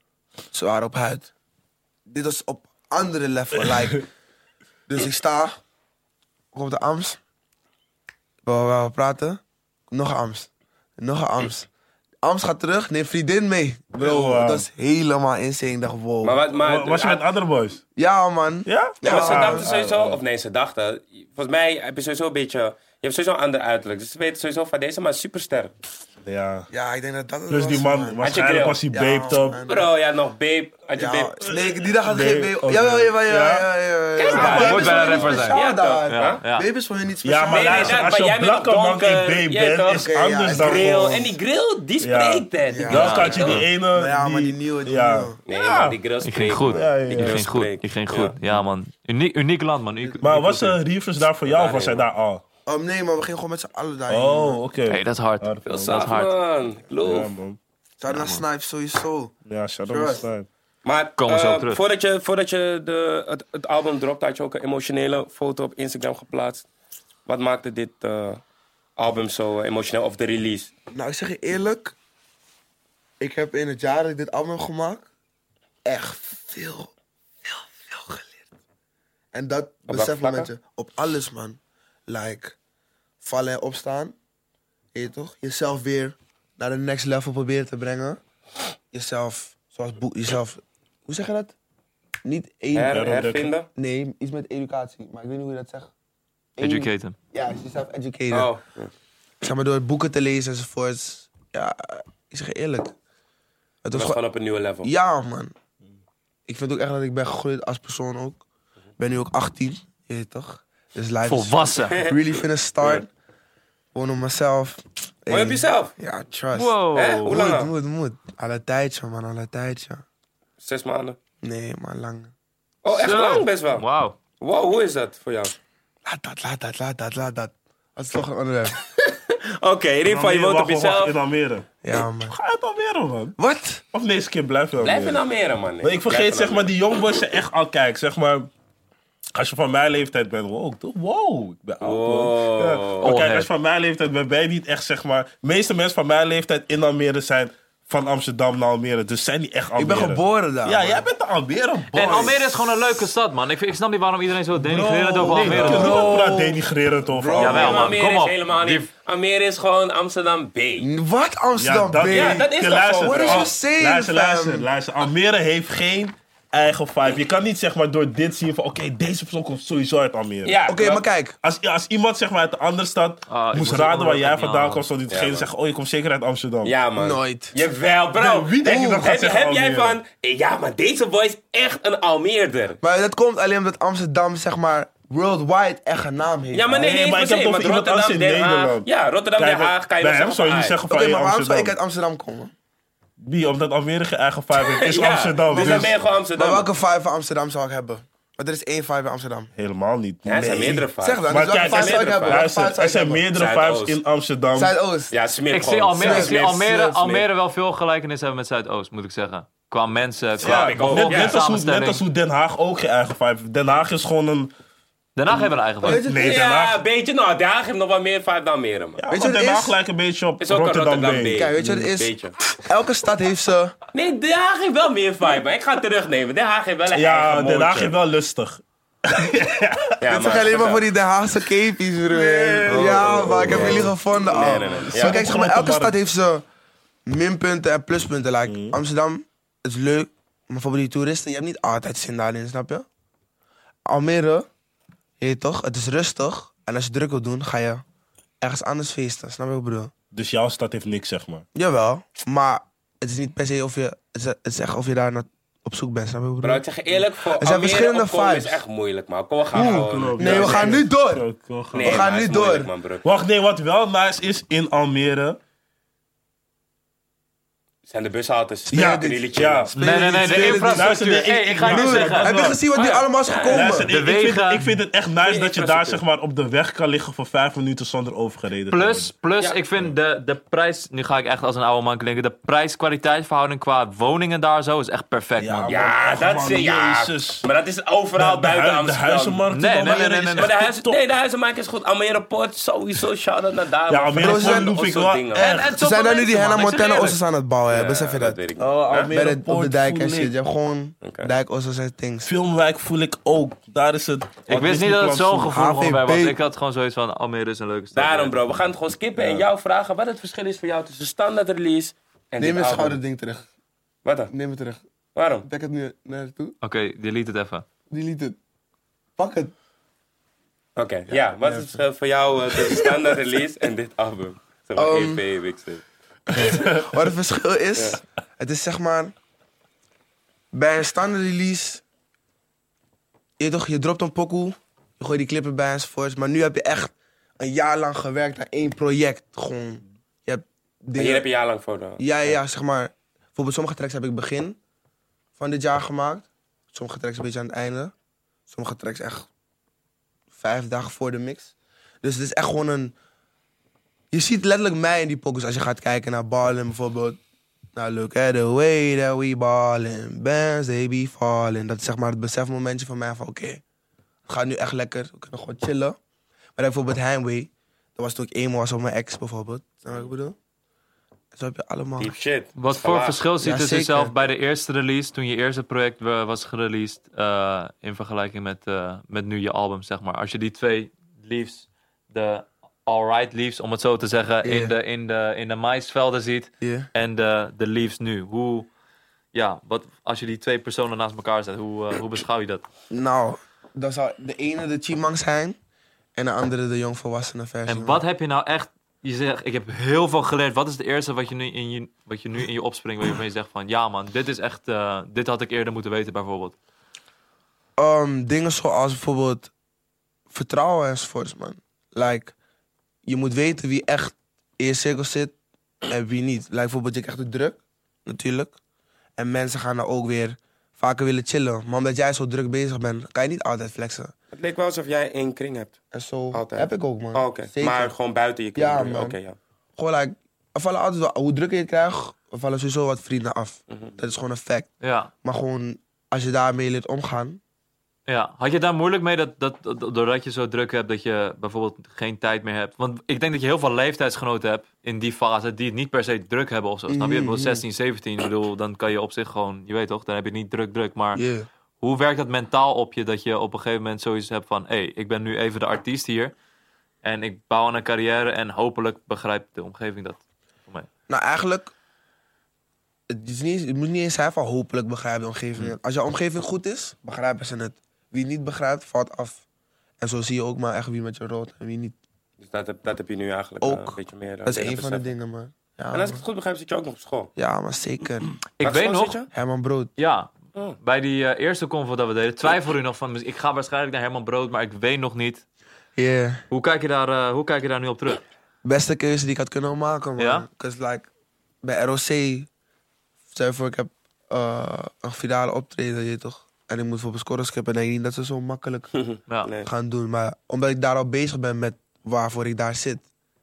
Ze waren op huid. Dit was op andere level. Like. Dus ik sta op de Ams. We, we, we praten. Nog een Ams. Nog een Ams. Ams gaat terug, neem vriendin mee. Bro, Oh, wauw. dat is helemaal insane. Ik dacht, wow. Maar, wat, maar, Wa- Was je met andere boys? Ja, man. Ja? Ja, maar ze Ah, dachten ah, sowieso, ah. of nee, ze dachten. Volgens mij heb je sowieso een beetje. Je hebt sowieso een ander uiterlijk. Dus ze weten sowieso van deze man is superster. Ja. Ja, ik denk dat dat het Dus was, die man, waarschijnlijk grill? was hij Ja, baped up. man. Bro, ja, nog babe. Had je Ja, babe. nee, die dag had ik Nee, geen baby. ook Jawel, niet. jawel, jawel, Ja? jawel, jawel. Kijk, Ja, maar baby moet is bij voor de je rapper niet zijn. speciaal Ja, daar. toch? Ja, Baby ja. is voor je niet speciaal. Ja, maar nee, luister, dat- als maar je jij een bent blanke nog man donker, in babe jij bent, toch? is Oké, ja, anders en dan grill gewoon- Grill. En die grill, die Ja. spreekt, hè. Die Ja. grill Dan had je die spreekt. ene... Ja, die- maar die nieuwe, die ja. nieuwe. Nee, Ja. maar die grill Ik spreekt. ging goed. man. Ja, ja, Die ja. Ik grill ging goed. spreekt. Ik ging Ja. goed. Ja, man. Uniek, uniek land, man. Uniek, Maar uniek was cultuur. er Reefers daar voor jou of was hij daar al? Um, nee, maar we gingen gewoon met z'n allen daarheen. Oh, oké. Hey, dat is hard. Hard, man. Dat is Dat is hard, hard. man. Loof. Ja, man. Zou naar Snipes sowieso. Ja, Shadow Sure. was daar. Maar Komen we zo eh, op terug. voordat je, voordat je de, het, het album dropt, had je ook een emotionele foto op Instagram geplaatst. Wat maakte dit eh, album zo eh, emotioneel, of de release? Nou, ik zeg je eerlijk. Ik heb in het jaar dat ik dit album heb gemaakt, echt veel, veel, veel geleerd. En dat beseffen vlakken? mensen op alles, man. Like, vallen en opstaan. Weet je toch? Jezelf weer naar de next level proberen te brengen. Jezelf, zoals boek, jezelf, hoe zeg je dat? Niet één. Her, Daarom hervinden? Nee, iets met educatie, maar ik weet niet hoe je dat zegt. Edu- Educate hem. Ja, jezelf educaten Oh. zeg maar, door boeken te lezen enzovoorts. Ja, ik zeg je eerlijk. Het was Dat was gewoon... gewoon op een nieuwe level. Ja, man. Ik vind ook echt dat ik ben gegroeid als persoon ook. Ik ben nu ook 18, je weet toch? Dus life Volwassen. is really finna start. Gewoon op mezelf. Mooi op Hey. jezelf. Ja, trust. Hè? Wow. Hoe lang Moet, al? moet, moet. Alle tijdje, man, alle tijdje. Zes maanden. Nee, man, lang. Oh, echt Zo. lang best wel. Wauw. Wow, hoe is dat voor jou? Laat dat, laat dat, laat dat, laat dat. Dat is toch een onderwerp. Oké, in ieder geval, je Almere, woont op wacht, wacht, wacht, jezelf. In Almere. Ja, man. Ga uit Almere, man. Wat? Of nee, skip, blijf in Almere. Blijf in Almere, man. Nee, ik vergeet, Blijf in zeg maar, Almere. die jongboys zijn echt al... Kijk, zeg maar... Als je van mijn leeftijd bent, wow, toch? Wow, ik ben oud, Wow. man. Ja. Maar Oh, kijk, hè. als je van mijn leeftijd bent, ben je niet echt, zeg maar... De meeste mensen van mijn leeftijd in Almere zijn van Amsterdam naar Almere. Dus zijn die echt Ik Almere. ben geboren daar. Ja, man. jij bent de Almere boy. Oh, En Almere is gewoon een leuke stad, man. Ik, ik snap niet waarom iedereen zo denigrerend over Nee, Almere niemand doet. Bro. praat denigrerend over Bro. Almere. Jawel, man. Almere Kom is op. helemaal niet. Die- Almere is gewoon Amsterdam B. Wat Amsterdam, dat, baby? Ja, dat is Je toch luistert, zo? What is Al- you saying, Oh, Luister, luister, fam? luister. Almere heeft geen eigen vibe. Je kan niet zeg maar door dit zien van... Oké, deze persoon komt sowieso uit Almere. Ja, Oké, klopt. maar kijk. Als, als iemand zeg maar uit een andere stad Ah, ik moest moest raden waar ook jij nog- vandaan ja. kwam... zou diegene man. zeggen, oh, je komt zeker uit Amsterdam. Ja, man. Nooit. Jawel, bro. Nee, wie denk je Oeh, dat gaat heb, zeggen heb jij Almere? van... Ja, maar deze boy is echt een Almeerder. Maar dat komt alleen omdat Amsterdam, zeg maar, worldwide echt een naam heeft. Ja, maar nee, Nee, nee, maar ik ik heb het want over iemand Rotterdam, anders in Den Haag. Nederland. Ja, Rotterdam, Den Kijk, bij- Haag kan je bij wel hem zeggen zou je niet van, zeggen Oké, van hey, maar waarom zou ik uit Amsterdam. Amsterdam komen? Wie? Omdat Almere geen eigen vibe heeft, is "Ah, ja, Amsterdam. Dus dan ben je gewoon Amsterdam. Maar welke vibe van Amsterdam zou ik hebben? Want er is één vibe in Amsterdam. Helemaal niet. Ja, er zijn meerdere vibes. Zeg dan, Maar dus welke kijk, vibe zou ik meerdere hebben? vibes. Welke vibe Luister, zou er ik zijn hebben? meerdere Zuidoost. vibes in Amsterdam. Zuidoost. Ja, Smit Ik zie gewoon. Almere, ik Smit, zie Smit, Almere, Smit. Almere wel veel gelijkenis hebben met Zuidoost, moet ik zeggen. Qua mensen, Ja, qua ik ook. net, Ja, net als hoe, net samenstelling. als hoe Den Haag ook geen eigen vibe heeft. Den Haag is gewoon een... Daarna hebben we een eigen Weet vibe. je, Nee, Den Ja, Haag... een beetje. Nou, Den Haag heeft nog wel meer vibe dan Almere, man. Ja, Weet je want wat Den het Haag is? lijkt een beetje op Is ook een Rotterdam, Rotterdam B. B. Kijk, weet je wat het is? Beetje. Elke stad heeft ze... Nee, Den Haag heeft wel meer vibe, man. Ik ga het terugnemen. Den Haag heeft wel een Ja, eigen Den Haag mootje. is wel lustig. Ja, Dit zijn alleen maar voor die Den Haagse kepies, broer. ja, maar ik heb jullie gevonden al. Oh, Nee, nee, nee. Ja. Maar kijk, zeg maar, elke Grote stad markt. heeft zijn minpunten en pluspunten. Like, Mhm. Amsterdam is leuk, maar voor die toeristen, je hebt niet altijd zin daarin, snap je? Almere, je weet toch, het is rustig. En als je druk wilt doen, ga je ergens anders feesten, snap je wat ik bedoel? Dus jouw stad heeft niks, zeg maar. Jawel, maar het is niet per se of je, het is, het is echt of je daar na- op zoek bent. Snap je wat ik Bro, bedoel? ik zeg je eerlijk, voor zijn Almere verschillende opkomen is vibes. echt moeilijk, man. Kom, we gaan gewoon... Nee, we Ja, gaan nee. nu door. Ook wel gaaf. Nee, gaan maar nu het is moeilijk, door. man, bro. Wacht, nee, wat wel nice is in Almere. Zijn de bushaltes. Ja, die jullie chillen. ja. Nee, nee, nee, de Spelen die- Luister, nee, infrastructuur. ik- Hey, ik ga je ik- nu Broer, zeggen. Heb je gezien wat hier allemaal is Luister, gekomen? ik, De ik vind, wegen. ik vind het echt nice dat je daar infrastructuur. zeg maar, op de weg kan liggen voor vijf minuten zonder overgereden te Plus, plus Ja. ik vind de, de prijs... Nu ga ik echt als een oude man klinken. De prijs-kwaliteitsverhouding qua woningen daar zo is echt perfect, Ja, man. man. Ja, Och, dat Oh, man, is... Ja, Jezus. maar dat is overal worden. De, buiten hu- de Amsterdam. huizenmarkt in Nee, nee, Almere nee, nee, is nee. echt Maar de huizen, top. nee, de huizenmaak is goed. Almere Poort, sowieso, shout-out naar daar. Ja, man. Almere Bro, Poort ze zijn- loef ik dat wel soort dingen, echt. man. En, en Ze zijn daar nu die hele Hannah Montana osses aan het bouwen, hè? besef je Ja, dat? weet ik niet. Oh, Bij Almere de, op de Poort dijk voel en shit. ik. Je hebt gewoon Oké. dijk, osses en things. Filmwijk voel ik ook. Daar is het. Ik wist niet dat het zo'n gevoel AVP. gewoon bij was. Ik had gewoon zoiets van, Almere is een leuke stad. Daarom, bro. We gaan het gewoon skippen en jou vragen wat het verschil is voor jou tussen standaard release en Neem dit het album. schouderding terug. Wat dan? Neem het terug. Waarom? Dek het nu naar toe. Oké, delete het even. Delete het. Pak het. Oké, ja. Wat is het verschil voor jou eh, tussen standaard release en dit album? Zeg maar Um, EP, ik zeg. Wat het verschil is, het is zeg maar. Bij een standaard release. Je, toch, je dropt een pokoe, je gooit die clippen bij enzovoorts. Maar nu heb je echt een jaar lang gewerkt aan één project. Gewoon. Je hebt En dingen- Hier heb je een jaar lang voor nodig. Ja, ja, ja, zeg maar. Bijvoorbeeld sommige tracks heb ik begin van dit jaar gemaakt. Sommige tracks een beetje aan het einde. Sommige tracks echt vijf dagen voor de mix. Dus het is echt gewoon een... Je ziet letterlijk mij in die pokus als je gaat kijken naar Ballin bijvoorbeeld. Nou, look at the way that we ballin. Bands, they be falling. Dat is zeg maar het besefmomentje van mij van oké, het gaat nu echt lekker. We kunnen gewoon chillen. Maar dan bijvoorbeeld Heimwee. Dat was toen ik emo was op mijn ex bijvoorbeeld. Snap je wat ik bedoel? Zo heb je allemaal... Deep shit. Wat voor Voilà. verschil ziet Ja, tussen zeker. zelf bij de eerste release, toen je eerste project eh, was gereleased, eh, in vergelijking met, eh, met nu je album, zeg maar. Als je die twee leaves, de alright leaves, om het zo te zeggen, Ja. in, de, in, de, in de maisvelden ziet Ja. en de, de leaves nu. Hoe, ja, wat, als je die twee personen naast elkaar zet, hoe, eh, hoe beschouw je dat? Nou, dan zou de ene de Chimang zijn en de andere de jongvolwassene versie. En wat heb je nou echt, je zegt, ik heb heel veel geleerd. Wat is het eerste wat je nu in je, wat je, nu in je opspringt, waarvan je zegt van, ja man, dit is echt, eh, dit had ik eerder moeten weten bijvoorbeeld. Ehm, dingen zoals bijvoorbeeld vertrouwen enzovoorts, man. Like, je moet weten wie echt in je cirkel zit en wie niet. Like, bijvoorbeeld, je krijgt de druk, natuurlijk. En mensen gaan dan ook weer vaker willen chillen. Maar omdat jij zo druk bezig bent, kan je niet altijd flexen. Het leek wel alsof jij één kring hebt. En zo Altijd. heb ik ook, man. Oh, oké. Zeker. Maar gewoon buiten je kring. Ja, bedoel je? man. Oké, ja. Gewoon, like, er vallen altijd wel, hoe drukker je het krijgt, er vallen sowieso wat vrienden af. Mhm. Dat is gewoon een fact. Ja. Maar gewoon, als je daarmee leert omgaan. Ja, had je daar moeilijk mee dat, dat, dat- doordat je zo druk hebt dat je bijvoorbeeld geen tijd meer hebt? Want ik denk dat je heel veel leeftijdsgenoten hebt in die fase die het niet per se druk hebben of zo. Snap je? Ik bedoel, 16, 17, ik bedoel, dan kan je op zich gewoon, je weet toch, dan heb je het niet druk, druk. Maar Yeah. hoe werkt dat mentaal op je dat je op een gegeven moment zoiets hebt van, hé, hey, ik ben nu even de artiest hier en ik bouw aan een carrière en hopelijk begrijpt de omgeving dat voor mij. Nou, eigenlijk. Het, is niet, eens- het moet niet eens zijn van hopelijk begrijpt de omgeving. het. Als jouw omgeving goed is, begrijpen ze het. Wie niet begrijpt, valt af. En zo zie je ook maar echt wie met je rood en wie niet. Dus dat heb, dat heb je nu eigenlijk eh, Ook. een beetje meer. eh, Dat is leren één van de beseffen. dingen, man. Ja, En als ik man. het goed begrijp, zit je ook nog op school. Ja, maar zeker. Ik Waar weet school zit nog, je? Herman Brood. Ja, Oh. bij die eh, eerste convo dat we deden, twijfel u nog van, ik ga waarschijnlijk naar Herman Brood, maar ik weet nog niet Yeah. Hoe kijk je daar, eh, hoe kijk je daar nu op terug? Beste keuze die ik had kunnen maken, man. Ja? Cause like, bij ROC, stel je voor ik heb eh, een finale optreden, je weet toch? En ik moet voor mijn score skippen, denk ik niet dat ze zo makkelijk Ja. Nee. gaan doen. Maar omdat ik daar al bezig ben met waarvoor ik daar zit,